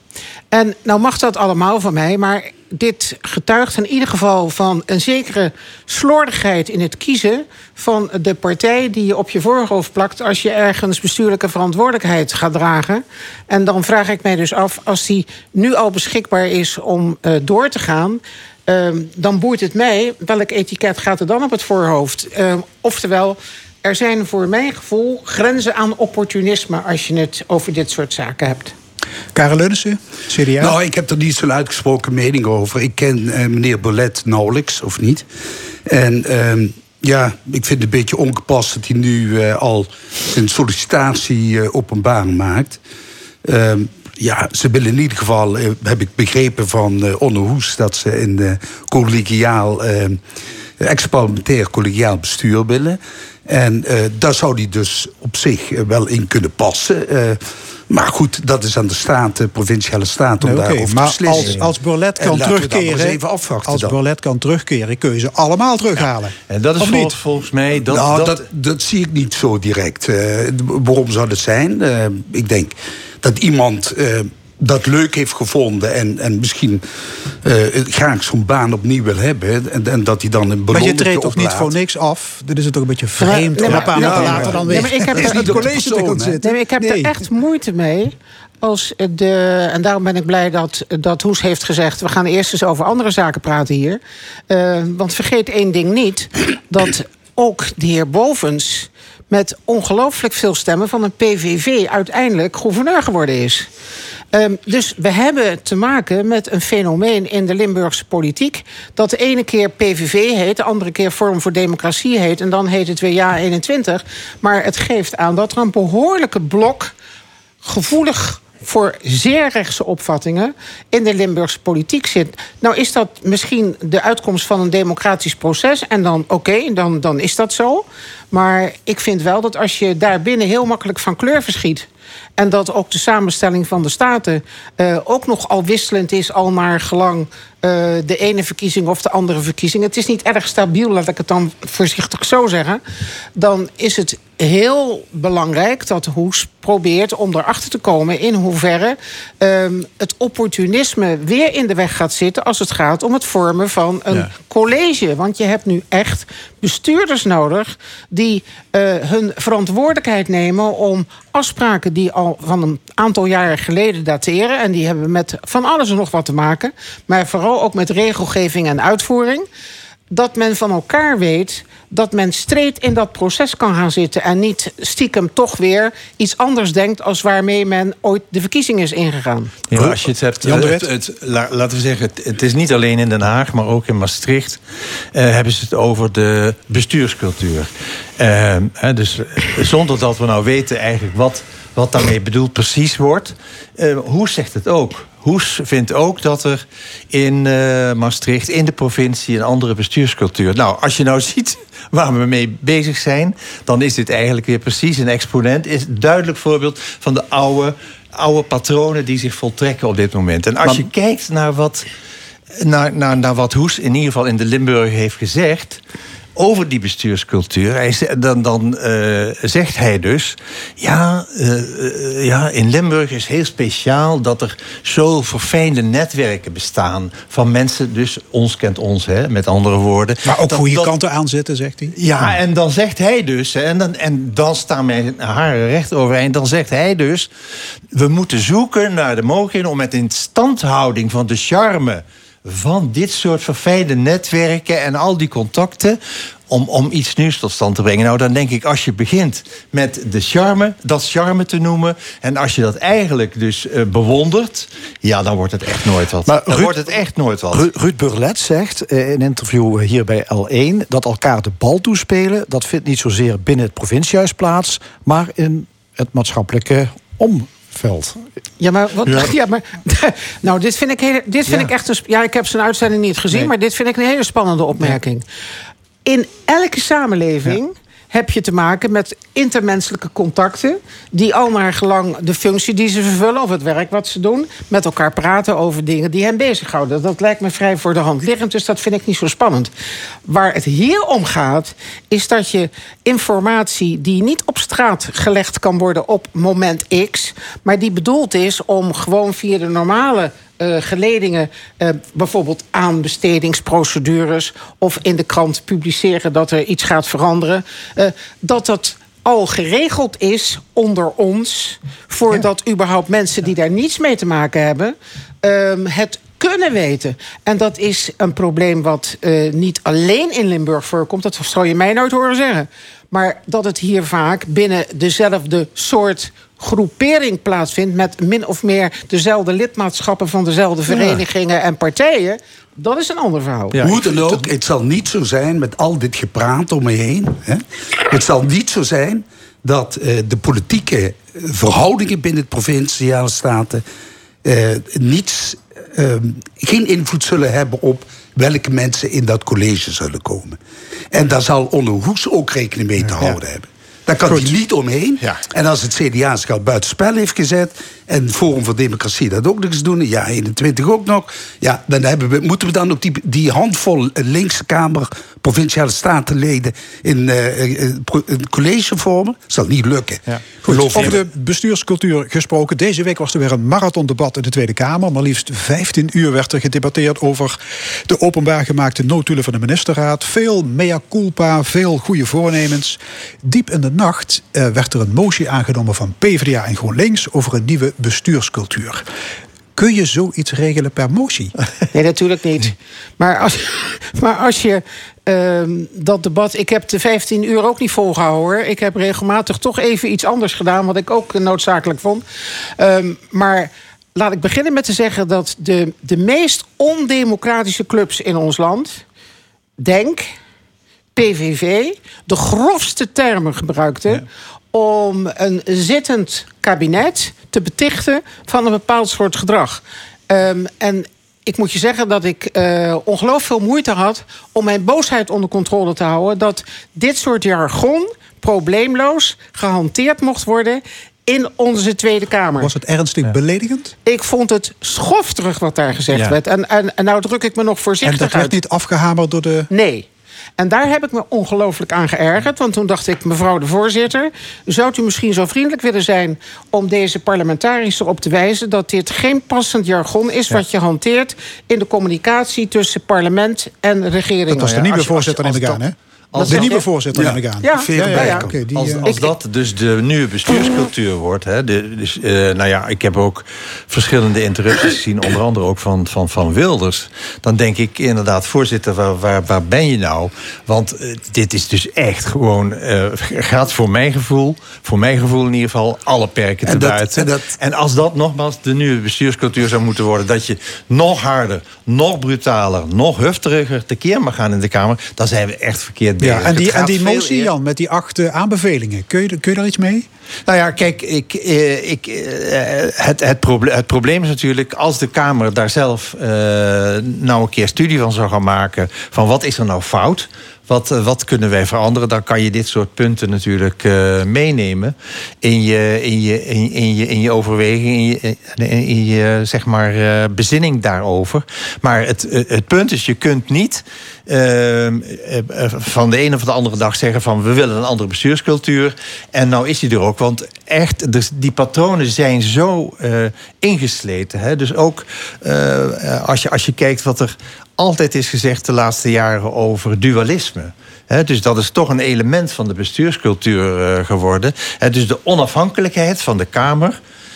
En nou mag dat allemaal van mij, maar dit getuigt in ieder geval van een zekere slordigheid in het kiezen van de partij die je op je voorhoofd plakt als je ergens bestuurlijke verantwoordelijkheid gaat dragen. En dan vraag ik mij dus af, als die nu al beschikbaar is om eh, door te gaan. ehm, dan boeit het mij welk etiket gaat er dan op het voorhoofd. Ehm, oftewel, er zijn voor mijn gevoel grenzen aan opportunisme als je het over dit soort zaken hebt. Karel Leunissen, CDA? Nou, ik heb er niet zo'n uitgesproken mening over. Ik ken eh, meneer Bolet nauwelijks, of niet. En ehm, ja, ik vind het een beetje ongepast dat hij nu eh, al zijn sollicitatie eh, openbaar maakt. Ehm, ja, ze willen in ieder geval, heb ik begrepen van Onno Hoes... dat ze een collegiaal, eh, ex-parlementair collegiaal bestuur willen. En daar zou hij dus op zich wel in kunnen passen. Maar goed, dat is aan de staat, de provinciale staat, om Nee, daarover te maar beslissen. als, als Burlet En kan terugkeren, eens even afwachten als dan. Burlet kan terugkeren, kun je ze allemaal terughalen. En dat is Of vol- niet? volgens mij. Dat, nou, dat, dat, dat, zie ik niet zo direct. Eh, waarom zou dat zijn? Eh, ik denk dat iemand eh, dat leuk heeft gevonden... en, en misschien eh, graag zo'n baan opnieuw wil hebben... en, en dat hij dan een Maar je treedt toch niet voor niks af? Dit is het toch een beetje vreemd Nee, om maar- een paar maanden later dan nee, weer maar ik heb in er- het college te gaan zitten. Nee, ik heb Nee. er echt moeite mee. Als de, en daarom ben ik blij dat, dat Hoes heeft gezegd... we gaan eerst eens over andere zaken praten hier. Eh, want vergeet één ding niet. Dat ook de heer Bovens met ongelooflijk veel stemmen... van een PVV uiteindelijk gouverneur geworden is. Ehm, dus we hebben te maken met een fenomeen in de Limburgse politiek... dat de ene keer PVV heet, de andere keer Vorm voor Democratie heet... en dan heet het weer Ja 21. Maar het geeft aan dat er een behoorlijke blok gevoelig voor zeer rechtse opvattingen in de Limburgse politiek zit. Nou is dat misschien de uitkomst van een democratisch proces... en dan oké, dan, dan is dat zo. Maar ik vind wel dat als je daarbinnen heel makkelijk van kleur verschiet... en dat ook de samenstelling van de staten eh, ook nog al wisselend is... al naar gelang eh, de ene verkiezing of de andere verkiezing... het is niet erg stabiel, laat ik het dan voorzichtig zo zeggen... dan is het heel belangrijk dat Hoes probeert om erachter te komen... in hoeverre ehm, het opportunisme weer in de weg gaat zitten... als het gaat om het vormen van een Ja. college. Want je hebt nu echt bestuurders nodig... die eh, hun verantwoordelijkheid nemen om afspraken... die al van een aantal jaren geleden dateren... en die hebben met van alles en nog wat te maken... maar vooral ook met regelgeving en uitvoering dat men van elkaar weet dat men streed in dat proces kan gaan zitten en niet stiekem toch weer iets anders denkt als waarmee men ooit de verkiezing is ingegaan. Ja, maar als je het hebt, Jan de het, Wet? het- la- laten we zeggen, het, het is niet alleen in Den Haag, maar ook in Maastricht eh, hebben ze het over de bestuurscultuur. Eh, hè, dus eh, zonder dat we nou weten eigenlijk wat, wat daarmee bedoeld precies wordt. Eh, Hoes zegt het ook. Hoes vindt ook dat er in eh, Maastricht, in de provincie, een andere bestuurscultuur. Nou, als je nou ziet waar we mee bezig zijn, dan is dit eigenlijk weer precies een exponent. Is een duidelijk voorbeeld van de oude, oude patronen die zich voltrekken op dit moment. En als Maar- je kijkt naar wat, naar, naar, naar wat Hoes in ieder geval in de Limburg heeft gezegd over die bestuurscultuur. Hij, dan dan eh, zegt hij dus... Ja, eh, eh, ja, in Limburg is heel speciaal dat er zo verfijnde netwerken bestaan... van mensen, dus ons kent ons, hè, met andere woorden. Maar ook Dat- goede dat- kanten aanzetten, zegt hij. ja, en dan zegt hij dus, hè, en dan, en dan staan mijn haren recht overeind, dan zegt hij dus... we moeten zoeken naar de mogelijkheden om met instandhouding van de charme... van dit soort verfijnde netwerken en al die contacten... Om, om iets nieuws tot stand te brengen. Nou, dan denk ik, als je begint met de charme, dat charme te noemen... en als je dat eigenlijk dus eh, bewondert... ja, dan wordt het echt nooit wat. Maar dan Ruud- wordt het echt nooit wat. Ru- Ruud Burlet zegt eh, in een interview hier bij L1 dat elkaar de bal toespelen. Dat vindt niet zozeer binnen het provinciehuis plaats, maar in het maatschappelijke omveld. Ja, maar, wat, Ja. ja. maar nou, dit vind ik, heel, dit vind Ja. ik echt een. Ja, ik heb zijn uitzending niet gezien, Nee. maar dit vind ik een hele spannende opmerking. In elke samenleving heb je te maken met intermenselijke contacten. die al naar gelang de functie die ze vervullen of het werk wat ze doen. met elkaar praten over dingen die hen bezighouden. Dat lijkt me vrij voor de hand liggend, dus dat vind ik niet zo spannend. Waar het hier om gaat, is dat je informatie die niet op straat gelegd kan worden op moment X. maar die bedoeld is om gewoon via de normale eh, geledingen, eh, bijvoorbeeld aanbestedingsprocedures of in de krant publiceren dat er iets gaat veranderen, eh, dat dat al geregeld is onder ons, voordat überhaupt mensen die daar niets mee te maken hebben, ehm, het kunnen weten. En dat is een probleem wat eh, niet alleen in Limburg voorkomt. Dat zal je mij nooit horen zeggen. Maar dat het hier vaak binnen dezelfde soort groepering plaatsvindt... met min of meer dezelfde lidmaatschappen van dezelfde verenigingen en partijen... dat is een ander verhaal. Hoe dan ook, het zal niet zo zijn met al dit gepraat om me heen. Hè? Het zal niet zo zijn dat eh, de politieke verhoudingen binnen het provinciale staten eh, niets, eh, geen invloed zullen hebben op welke mensen in dat college zullen komen. En daar zal Onno Hoes ook rekening mee te houden hebben. Daar kan hij niet omheen. En als het CDA zich al buitenspel heeft gezet... en Forum voor Democratie dat ook nog eens doen... ja, 21 ook nog... ja, dan hebben we, moeten we dan ook die, die handvol linkse Kamer... provinciale statenleden in eh, eh, pro- een college vormen? Dat zal niet lukken. Goed, Geloof over de bestuurscultuur gesproken. Deze week was er weer een marathondebat in de Tweede Kamer. Maar liefst 15 uur werd er gedebatteerd over de openbaar gemaakte notulen van de ministerraad. Veel mea culpa, veel goede voornemens. Diep in de nacht eh, werd er een motie aangenomen van PvdA en GroenLinks over een nieuwe bestuurscultuur. Kun je zoiets regelen per motie? Nee, natuurlijk niet. Maar als, maar als je ehm, dat debat. Ik heb de 15 uur ook niet volgehouden hoor. Ik heb regelmatig toch even iets anders gedaan, wat ik ook noodzakelijk vond. Ehm, maar laat ik beginnen met te zeggen dat de, de meest ondemocratische clubs in ons land. Denk, PVV, de grofste termen gebruikte. Om een zittend kabinet te betichten van een bepaald soort gedrag. Ehm, en ik moet je zeggen dat ik eh ongelooflijk veel moeite had om mijn boosheid onder controle te houden. Dat dit soort jargon probleemloos gehanteerd mocht worden in onze Tweede Kamer. Was het ernstig beledigend? Ik vond het schofterig wat daar gezegd Ja. werd. En, en, en nou druk ik me nog En voorzichtig dat werd uit. niet afgehamerd door de... Nee. En daar heb ik me ongelooflijk aan geërgerd. Want toen dacht ik, mevrouw de voorzitter... zou u misschien zo vriendelijk willen zijn... om deze parlementariërs erop te wijzen... dat dit geen passend jargon is wat je hanteert... in de communicatie tussen parlement en regering. Dat was de nieuwe voorzitter, neem ik aan, hè? Als de nieuwe voorzitter, neem ik aan. Ja, ja, ja, ja. Oké, die, als, eh, als dat dus de nieuwe bestuurscultuur wordt. Hè, de, dus, eh, nou ja, ik heb ook verschillende interrupties gezien, onder andere ook van, van, van Wilders. Dan denk ik inderdaad, voorzitter, waar, waar, waar ben je nou? Want eh, dit is dus echt gewoon, eh, gaat voor mijn gevoel, voor mijn gevoel in ieder geval, alle perken te En dat- buiten. en dat- En als dat nogmaals de nieuwe bestuurscultuur zou moeten worden, dat je nog harder, nog brutaler, nog hufteriger tekeer mag gaan in de Kamer, dan zijn we echt verkeerd. Ja, en die, en die motie, eer- Jan, met die acht aanbevelingen. Kun je, kun je daar iets mee? nou ja, kijk, ik, eh, ik, eh, het, het, proble- het probleem is natuurlijk... als de Kamer daar zelf eh, nou een keer studie van zou gaan maken... van wat is er nou fout... Wat, eh, wat kunnen wij veranderen? Dan kan je dit soort punten natuurlijk eh, meenemen in je, in, je, in, in je, in je overweging, in je, in, in je zeg maar, eh, bezinning daarover. Maar het, eh, het punt is, je kunt niet eh, eh, van de ene of de andere dag zeggen van we willen een andere bestuurscultuur. En nou is die er ook. Want echt, dus die patronen zijn zo eh, ingesleten. Hè? Dus ook eh, als, je, als je kijkt wat er altijd is gezegd de laatste jaren over dualisme. Dus dat is toch een element van de bestuurscultuur eh, geworden. Dus de onafhankelijkheid van de Kamer